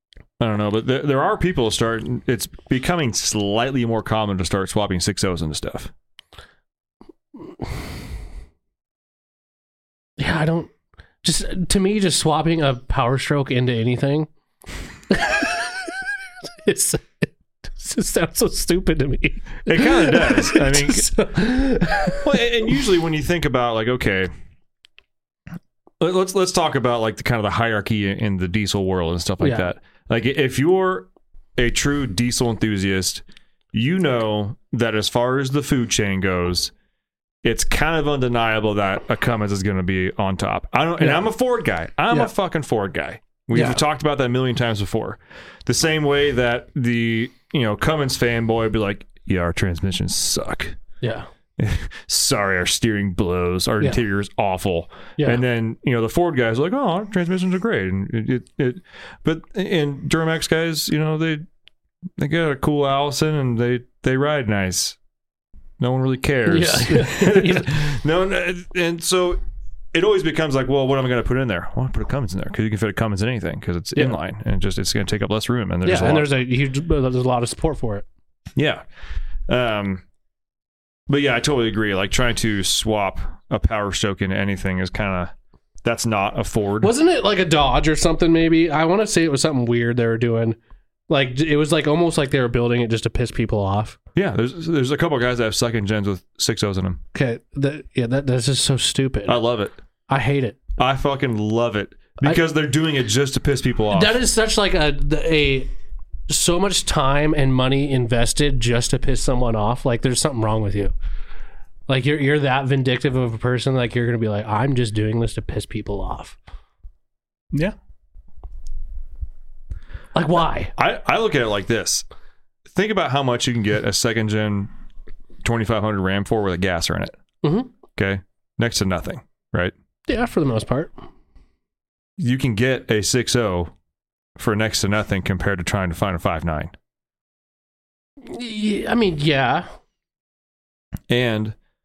I don't know, but there, there are people start. It's becoming slightly more common to start swapping six O's into stuff. Yeah, I don't. Just to me, just swapping a Power Stroke into anything. it's. It just sounds so stupid to me. It kind of does. I mean, mean, well, and and usually when you think about like, okay, let- let's let's talk about like the kind of the hierarchy in the diesel world and stuff like Yeah. that. Like, if you're a true diesel enthusiast, you know that as far as the food chain goes, it's kind of undeniable that a Cummins is going to be on top. I don't, and Yeah. I'm a Ford guy. I'm Yeah. a fucking Ford guy. We've Yeah. talked about that a million times before. The same way that the you know Cummins fanboy would be like, yeah, our transmissions suck. yeah, Sorry, our steering blows. Our Yeah. interior is awful. Yeah. And then you know the Ford guys are like, oh, our transmissions are great, and it, it, it but and Duramax guys, you know they they got a cool Allison and they they ride nice. No one really cares. Yeah. Yeah. no, no, and so it always becomes like, well, what am I going to put in there? Well, I put a Cummins in there because you can fit a Cummins in anything because it's Yeah. inline and just it's going to take up less room. And there's a yeah. lot. And there's a huge. There's a lot of support for it. Yeah. Um but yeah, I totally agree. Like trying to swap a power stroke into anything is kind of that's not a Ford. Wasn't it like a Dodge or something? Maybe I want to say it was something weird they were doing. Like j- it was like almost like they were building it just to piss people off. Yeah, there's there's a couple guys that have second gens with six O's in them. Okay, that, yeah, that that's just so stupid. I I, love it. hate it. I fucking love it because they're doing it just to piss people off. That is such like a the- a so much time and money invested just to piss someone off. Like there's something wrong with you. Like you're you're that vindictive of a person. Like you're gonna be like, I'm just doing this to piss people off. Yeah. Like why? I I look at it like this. Think about how much you can get a second gen 2500 Ram for with a gasser in it. Mhm. Okay, next to nothing, right? Yeah, for the most part. you can get a 6.0 for next to nothing compared to trying to find a 5.9. Y- I mean, yeah, And